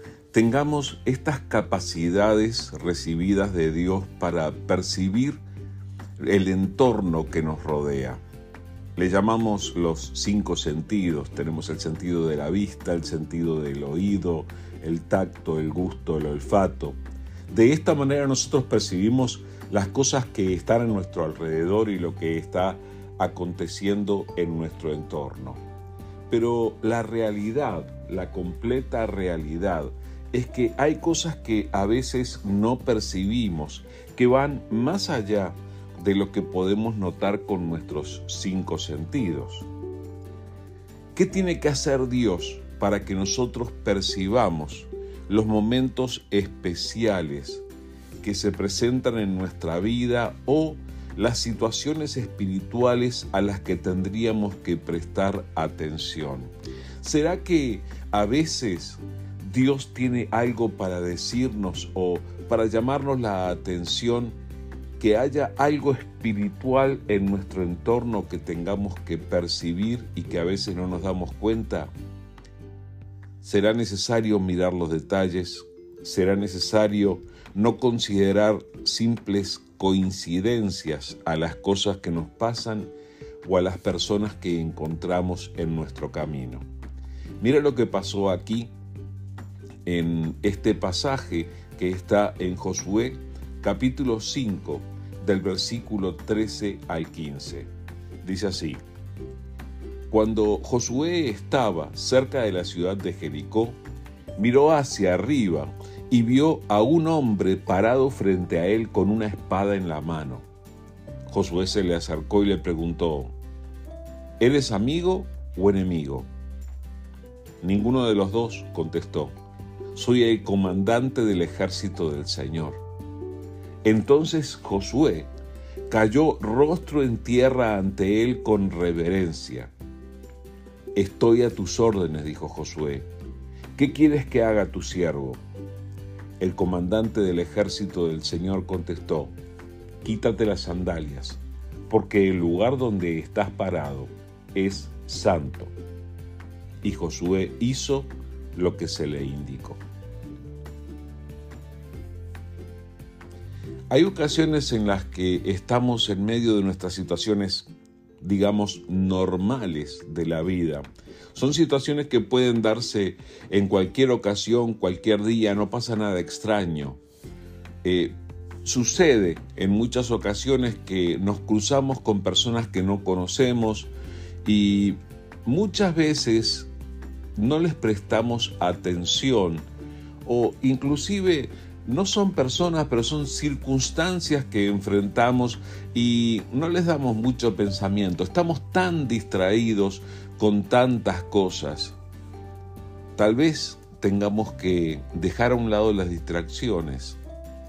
tengamos estas capacidades recibidas de Dios para percibir el entorno que nos rodea. Le llamamos los cinco sentidos. Tenemos el sentido de la vista, el sentido del oído, el tacto, el gusto, el olfato. De esta manera nosotros percibimos las cosas que están a nuestro alrededor y lo que está aconteciendo en nuestro entorno. Pero la realidad, la completa realidad, es que hay cosas que a veces no percibimos, que van más allá de lo que podemos notar con nuestros cinco sentidos. ¿Qué tiene que hacer Dios para que nosotros percibamos los momentos especiales que se presentan en nuestra vida o las situaciones espirituales a las que tendríamos que prestar atención. ¿Será que a veces Dios tiene algo para decirnos o para llamarnos la atención que haya algo espiritual en nuestro entorno que tengamos que percibir y que a veces no nos damos cuenta? Será necesario mirar los detalles, será necesario no considerar simples coincidencias a las cosas que nos pasan o a las personas que encontramos en nuestro camino. Mira lo que pasó aquí en este pasaje que está en Josué capítulo 5 del versículo 13 al 15. Dice así, cuando Josué estaba cerca de la ciudad de Jericó, miró hacia arriba y vio a un hombre parado frente a él con una espada en la mano. Josué se le acercó y le preguntó, ¿Eres amigo o enemigo? Ninguno de los dos contestó, soy el comandante del ejército del Señor. Entonces Josué cayó rostro en tierra ante él con reverencia. Estoy a tus órdenes, dijo Josué. ¿Qué quieres que haga tu siervo? El comandante del ejército del Señor contestó, quítate las sandalias, porque el lugar donde estás parado es santo. Y Josué hizo lo que se le indicó. Hay ocasiones en las que estamos en medio de nuestras situaciones, digamos, normales de la vida, son situaciones que pueden darse en cualquier ocasión, cualquier día, no pasa nada extraño. Eh, sucede en muchas ocasiones que nos cruzamos con personas que no conocemos y muchas veces no les prestamos atención o inclusive no son personas, pero son circunstancias que enfrentamos y no les damos mucho pensamiento. Estamos tan distraídos con tantas cosas. Tal vez tengamos que dejar a un lado las distracciones